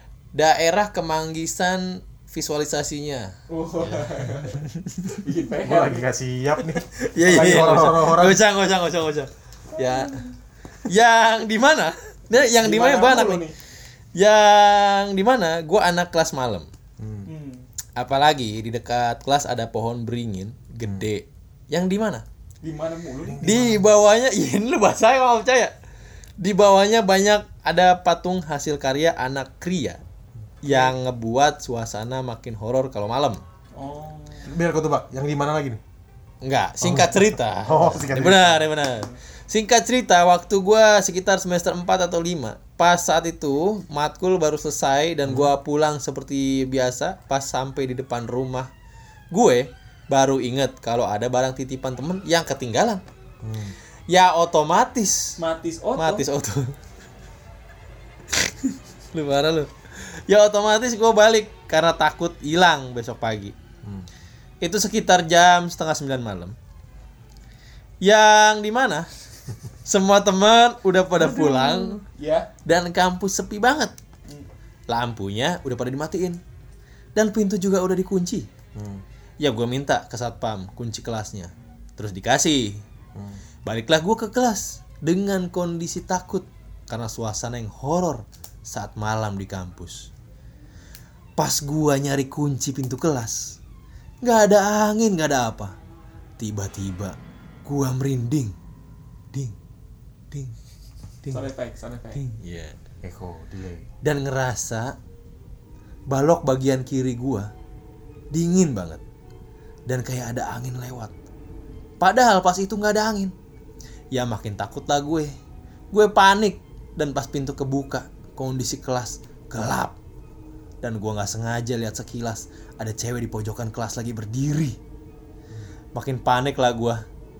Daerah kemanggisan visualisasinya. Wah. Oh. Bikin PR. Gua lagi gak siap nih. Iya, Lagi horor-horor. Gak usah, gak usah, gak usah, gak usah. Ya. Yang di mana? Nah, yang di mana Dimana gua dulu anak nih. Yang di mana? Gua anak kelas malam. Hmm. Apalagi di dekat kelas ada pohon beringin gede. Yang di mana? Di mana mulu nih? Di bawahnya, iya ini lu bahasa saya nggak percaya. Di bawahnya banyak ada patung hasil karya anak kria Hmm. yang ngebuat suasana makin horor kalau malam. Oh. Biar gua tebak. Yang di mana lagi nih? Enggak, singkat cerita. Oh, Ya singkat benar, ya benar. Singkat cerita, waktu gua sekitar semester 4 atau 5. Pas saat itu, matkul baru selesai dan Hmm. gua pulang seperti biasa. Pas sampai di depan rumah gue, baru inget kalau ada barang titipan temen yang ketinggalan. Hmm. Ya otomatis Matis Oto. Matis auto. lu marah lu. Ya otomatis gue balik karena takut hilang besok pagi. Itu sekitar jam setengah sembilan malam. Yang di mana? Semua teman udah pada pulang Ya. dan kampus sepi banget. Lampunya udah pada dimatiin dan pintu juga udah dikunci. Ya gue minta ke satpam kunci kelasnya, terus dikasih. Baliklah gue ke kelas dengan kondisi takut karena suasana yang horor saat malam di kampus. Pas gua nyari kunci pintu kelas, nggak ada angin, nggak ada apa. Tiba-tiba gua merinding, ding, ding, ding. Sound effect, sound effect. Iya. Eko delay. Dan ngerasa balok bagian kiri gua dingin banget dan kayak ada angin lewat. Padahal pas itu nggak ada angin. Ya makin takutlah gue. Gue panik dan pas pintu kebuka kondisi kelas gelap. Dan gua nggak sengaja lihat sekilas ada cewek di pojokan kelas lagi berdiri. Makin panik lah gua.